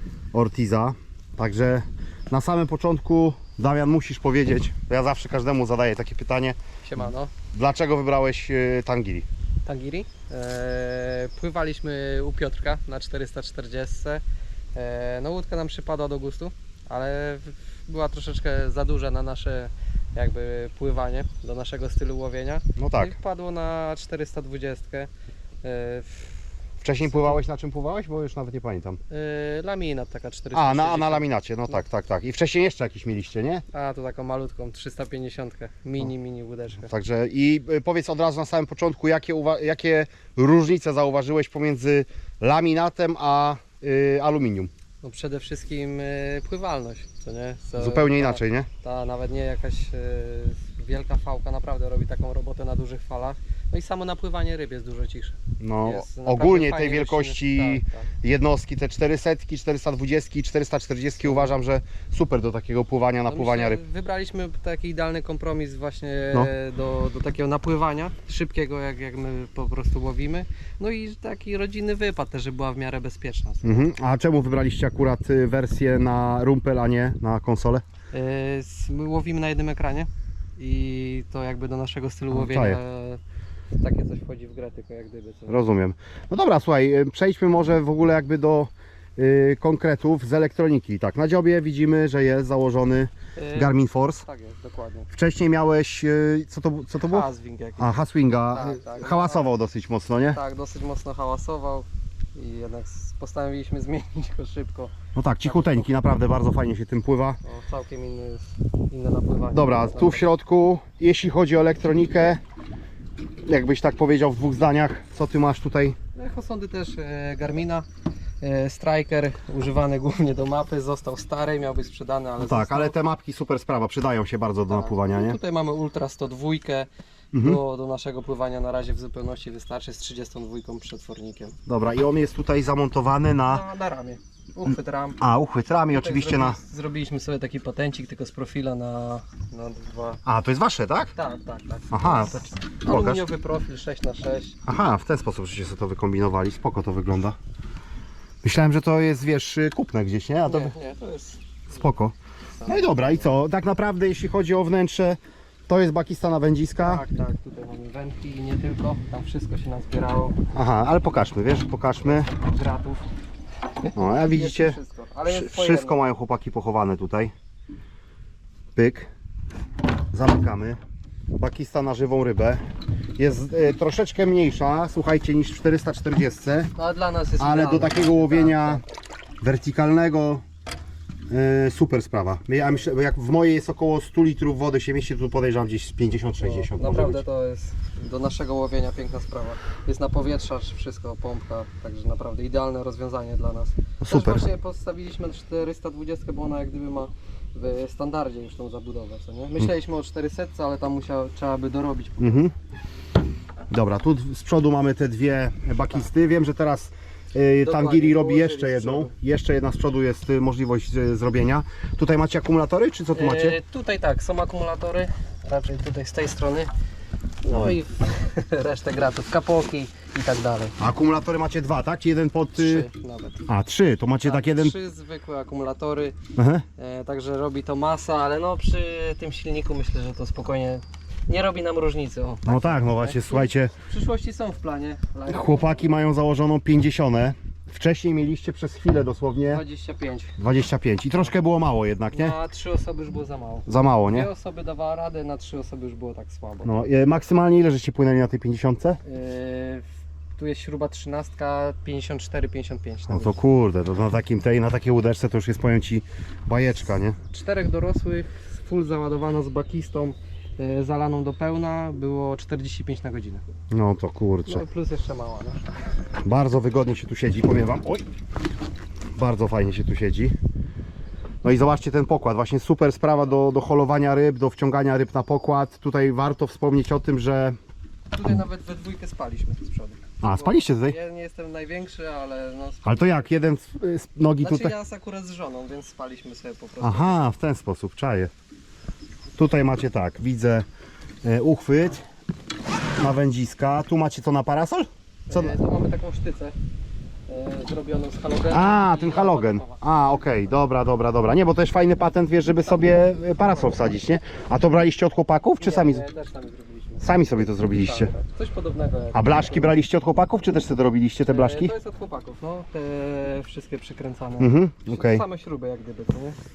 Ortiza. Także na samym początku Damian musisz powiedzieć, bo ja zawsze każdemu zadaję takie pytanie, Siemano. dlaczego wybrałeś y, Tangiri? Tangiri. Eee, pływaliśmy u Piotrka na 440. Eee, no łódka nam przypadła do gustu, ale w- była troszeczkę za duża na nasze jakby pływanie, do naszego stylu łowienia. No tak, I wpadło na 420. Eee, w- wcześniej pływałeś, na czym pływałeś? Bo już nawet nie pamiętam. eee, laminat taka 460. A, na, na laminacie, no tak, tak, tak. I wcześniej jeszcze jakiś mieliście, nie? A, to taką malutką, 350. Mini, mini łódeczkę. Także i y, powiedz od razu na samym początku, jakie, jakie różnice zauważyłeś pomiędzy laminatem a y, aluminium? No przede wszystkim e, pływalność, co nie? Co, Zupełnie ta, inaczej, nie? Ta nawet nie jakaś e, wielka fałka naprawdę robi taką robotę na dużych falach. No i samo napływanie ryb jest dużo cichsze. No, Jest naprawdę ogólnie tej fajnie wielkości. Tak, tak. jednostki, te 400, 420 i 440 uważam, że super do takiego pływania, No napływania myślę, ryb. Wybraliśmy taki idealny kompromis właśnie No. e, do, do takiego napływania, szybkiego jak, jak my po prostu łowimy. No i taki rodzinny wypad też, żeby była w miarę bezpieczna. Mhm. A czemu wybraliście akurat y, wersję na rumpel, a nie na konsolę? E, s- My łowimy na jednym ekranie i to jakby do naszego stylu łowienia czaję. Takie coś wchodzi w grę, tylko jak gdyby. Co? Rozumiem. No dobra, słuchaj, y, przejdźmy może w ogóle jakby do y, konkretów z elektroniki. Tak, na dziobie widzimy, że jest założony E, Garmin Force. Tak jest, dokładnie. Wcześniej miałeś, y, co to, co to było? Hazwing jakiś. A, Haswinga. Tak, y, tak. Hałasował dosyć mocno, nie? Tak, dosyć mocno hałasował i jednak s- postanowiliśmy zmienić go szybko. No tak, cichuteńki, naprawdę bardzo fajnie się tym pływa. No, całkiem inny, inne napływanie. Dobra, tu w środku, jeśli chodzi o elektronikę, jakbyś tak powiedział w dwóch zdaniach, co ty masz tutaj? Echosondy też e, Garmina. E, Striker używany głównie do mapy, został stary, miał być sprzedany, ale No tak, został. ale te mapki super sprawa, przydają się bardzo do Tak. napływania, No nie? Tutaj mamy Ultra 102, Mhm. do, do naszego pływania na razie w zupełności wystarczy z 32 przetwornikiem. Dobra, i on jest tutaj zamontowany na... Na, na ramię, uchwyt ram. A, uchwyt rami Tutaj oczywiście na... zrobi- Zrobiliśmy sobie taki patencik tylko z profila na, na dwa... A, to jest wasze, tak? Tak, tak, tak. Aha, To jest pokaż. Aluminiowy profil 6x6. Aha, w ten sposób żeście sobie to wykombinowali, spoko to wygląda. Myślałem, że to jest, wiesz, kupne gdzieś, nie? A to Nie, nie, to jest... spoko. No i dobra, i co? Tak naprawdę jeśli chodzi o wnętrze, to jest bakista wędziska. Tak, tak, tutaj mamy wędki i nie tylko, tam wszystko się nazbierało, Aha, ale pokażmy, wiesz, pokażmy. gratów. No, a widzicie, wszystko, ale jest wszy- wszystko mają chłopaki pochowane tutaj. Pyk. Zamykamy. Bakista na żywą rybę. Jest e, troszeczkę mniejsza, słuchajcie, niż w 440, No a dla nas jest ale do idealne. takiego łowienia Tak, wertykalnego e, super sprawa. Ja myślę, bo jak w mojej jest około 100 litrów wody się mieści, tu podejrzewam gdzieś z 50-60 No, może naprawdę być. to jest do naszego łowienia piękna sprawa. Jest na powietrzacz wszystko, pompka, także naprawdę idealne rozwiązanie dla nas. Też super. właśnie postawiliśmy 420, bo ona jak gdyby ma w standardzie już tą zabudowę, co nie? Myśleliśmy o 400, ale tam musiał, trzeba by dorobić. Mhm. Dobra, tu z przodu mamy te dwie bakisty. Wiem, że teraz y, Dokładnie, Tangiri robi położyli jeszcze z jedną. przodu. Jeszcze jedna z przodu jest y, możliwość y, zrobienia. Tutaj macie akumulatory, czy co tu macie? E, tutaj tak, są akumulatory, raczej tutaj z tej strony. No i resztę gratów, kapoki i tak dalej. A akumulatory macie dwa, tak? Jeden pod... y, Trzy nawet. A, trzy, to macie tak, jeden... Trzy zwykłe akumulatory, Aha. e, także robi to masa, ale no przy tym silniku myślę, że to spokojnie nie robi nam różnicy. O. No tak, no właśnie, słuchajcie, W przyszłości są w planie. live. chłopaki mają założoną 50. Wcześniej mieliście przez chwilę dosłownie 25. 25 i troszkę było mało jednak, nie? Na trzy osoby już było za mało. Za mało, nie? Dwie osoby dawała radę, na trzy osoby już było tak słabo. No, y, maksymalnie ile żeście płynęli na tej 50? E, tu jest śruba 13, 54, 55. No to kurde, to na takim tej, na takiej uderce to już jest powiem ci bajeczka, nie? Czterech dorosłych, full załadowano z bakistą, e, zalaną do pełna, było 45 na godzinę. No to kurczę. No plus jeszcze mała. No. Bardzo wygodnie się tu siedzi, powiem wam. Oj. Bardzo fajnie się tu siedzi. No i zobaczcie ten pokład, właśnie super sprawa do, do holowania ryb, do wciągania ryb na pokład. Tutaj warto wspomnieć o tym, że... Tutaj nawet we dwójkę spaliśmy z przodu. A, spaliście tutaj? Ja nie jestem największy, ale no spaliśmy. Ale to jak? Jeden z, z nogi Znaczy tutaj? ja z akurat z żoną, więc spaliśmy sobie po prostu. Aha, w ten sposób, czaję. Tutaj macie tak, widzę e, uchwyt na wędziska. Tu macie co na parasol? Co? E, tu mamy taką sztycę e, zrobioną z halogenu. A, ten halogen. A, okej, dobra, dobra, dobra. Nie, bo to jest fajny patent, wiesz, żeby sobie parasol wsadzić, nie? A to braliście od chłopaków, czy Nie, sami, Nie, też sami zrobiliśmy. Sami sobie to zrobiliście? Tak, tak. Coś podobnego jak... A blaszki braliście od chłopaków, czy też sobie robiliście te E, blaszki? To jest od chłopaków, no. Te wszystkie przykręcane. Mhm, okej. Same śruby jak gdyby, to nie?